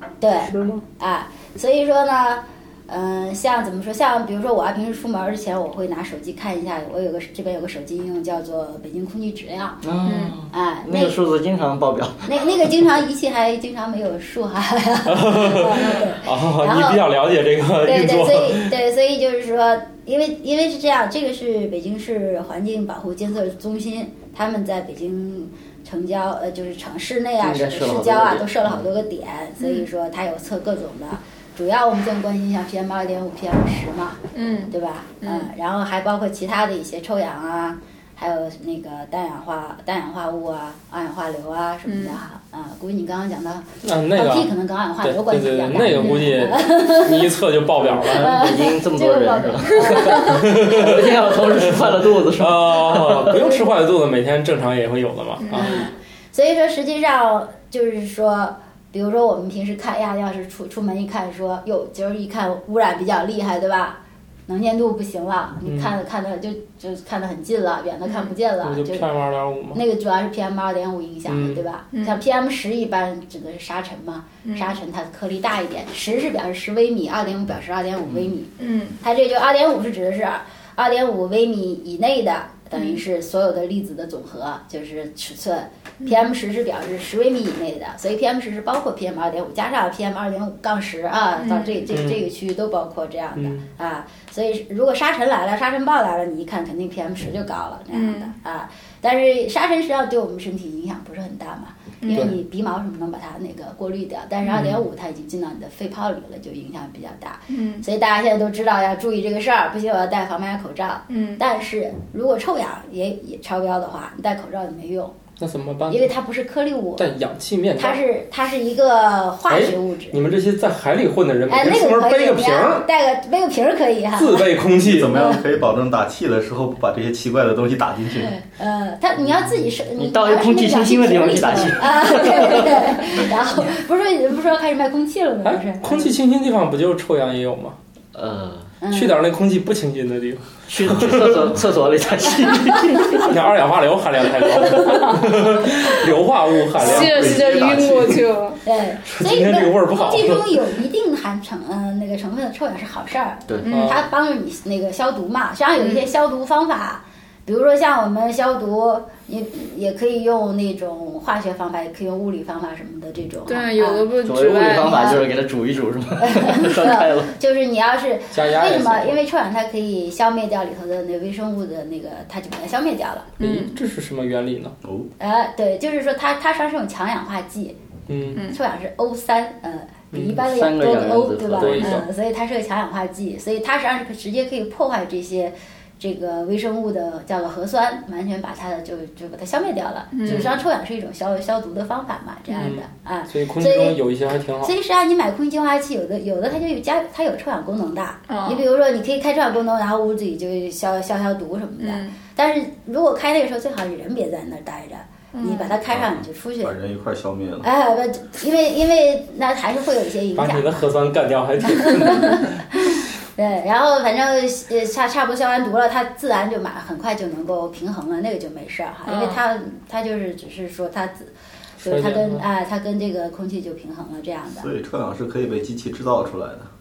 对。是吗？啊，所以说呢，嗯、像怎么说，像比如说我啊要平时出门之前，嗯我会拿手机看一下，我有个这边有个手机应用叫做北京空气质量，啊，啊，那个数字经常爆表。那那个经常仪器还经常没有数 哈。哦，你比较了解这个 对运对，作所。以对，所以就是说，因为因为是这样，这个是北京市环境保护监测中心，他们在北京城郊呃，就是城市内啊、应该市设了好多郊啊，个点都设了好多个点，所以说它有测各种的。主要我们更关心像 PM 二点五、PM 十嘛，嗯对吧？嗯呃然后还包括其他的一些臭氧啊，还有那个氮氧化氮氧化物啊、二氧化硫啊什么的啊。啊，估计你刚刚讲到那那个啊放屁可能跟二氧化对硫关对系比对较对，大。那个估计你一测就爆表了。北京这么呃这多个人报是告吧？昨天 我同事吃坏了肚子是吧？哦，不用吃坏了肚子，每天正常也会有的嘛。啊，嗯，所以说实际上就是说，比如说我们平时看，哎呀，要是出出门一看说，哟，今儿一看污染比较厉害，对吧？能见度不行了，嗯你看的看的就就看得很近了，远的看不见了，啊那不就就 PM 二点五吗？那个主要是 PM 二点五影响嗯的，对吧？嗯像 PM 十一般指的是沙尘嘛，嗯沙尘它的颗粒大一点，十是表示十微米，二点五表示二点五微米，嗯它这就二点五是指的是二点五微米以内的，等嗯于是所有的粒子的总和，就是尺寸。PM 十是表示十微米以内的，所以 PM 十是包括 PM 二点五加上 PM 二点五杠十啊，到这这嗯这个区域都包括这样的嗯啊。所以如果沙尘来了，沙尘暴来了，你一看肯定 PM 十就高了这样的嗯啊。但是沙尘实际上对我们身体影响不是很大嘛，因为对嗯你鼻毛什么能把它那个过滤掉，但是二点五它已经进到你的肺泡里了，就影响比较大。嗯所以大家现在都知道要注意这个事儿，不行我要戴防霾口罩。嗯但是如果臭氧也也超标的话，你戴口罩也没用，那怎么办因？为它不是颗粒物，戴氧气面罩它。是它是一个化学物质。你们这些在海里混的人，每哎，天那出个门可背以个怎么瓶样儿，？戴个背个瓶儿可以 哈。自备空气怎。么样可以保证打气的时候不把这些奇怪的东西打进去？呃，它你要自己是，你到一个空气清新的地方去打气 啊，对对对。然后不是说不是说开始卖空气了吗？不是哎，，空气清新地方不就是臭氧也有吗？呃，嗯去点儿那空气不清新的地方， 去去厕所厕所里才 吸。那二氧化硫含量太高， 硫化物含量。吸着吸着晕过去了。 对，所 今以天这个味儿不好 空气中有一定含成呃那个成分的臭氧是好事儿，哦嗯它帮助你那个消毒嗯嘛。实际上有一些消毒方法，比如说像我们消毒也也可以用那种化学方法，也可以用物理方法什么的这种啊。对，有的啊不所谓紫物理方外，法就是给它煮一煮是 吗？ 烧开了。啊就是你要是加压为也什么？因为为臭氧它可以消灭掉里头的那微生物的那个，它就把它消灭掉了。咦，嗯这是什么原理呢？哦，呃，对，就是说它它实际上是一种强氧化剂，嗯，臭氧是 O 三，呃，比一般的三氧个多氧个原 O，子对合吧？多一点嗯，所以它是个强氧化剂，所以它实际上是直接可以破坏这些这个微生物的叫做核酸，完全把它的就就把它消灭掉了。就是实际上臭氧是一种消消毒的方法嘛，这样的、啊。嗯所以空气中有一些还挺好所。以实际上你买空气净化器，有的有的它就有加它有臭氧功能的。哦你比如说，你可以开臭氧功能，然后屋子里就消消消毒什么嗯的。嗯但是如果开那个时候，最好人别在那儿待着，你把它开上你就出去把人一块儿消灭了。哎，不，因为因为那还是会有一些影把你响，的核酸干掉还 挺困难。对。然后反正呃差差不多消完毒了，它自然就马很快就能够平衡了，那个就没事儿哈，因为嗯它它就是只是说它自，就是它跟啊、它跟这个空气就平衡了这样的。所以臭氧是可以被机器制造出来的。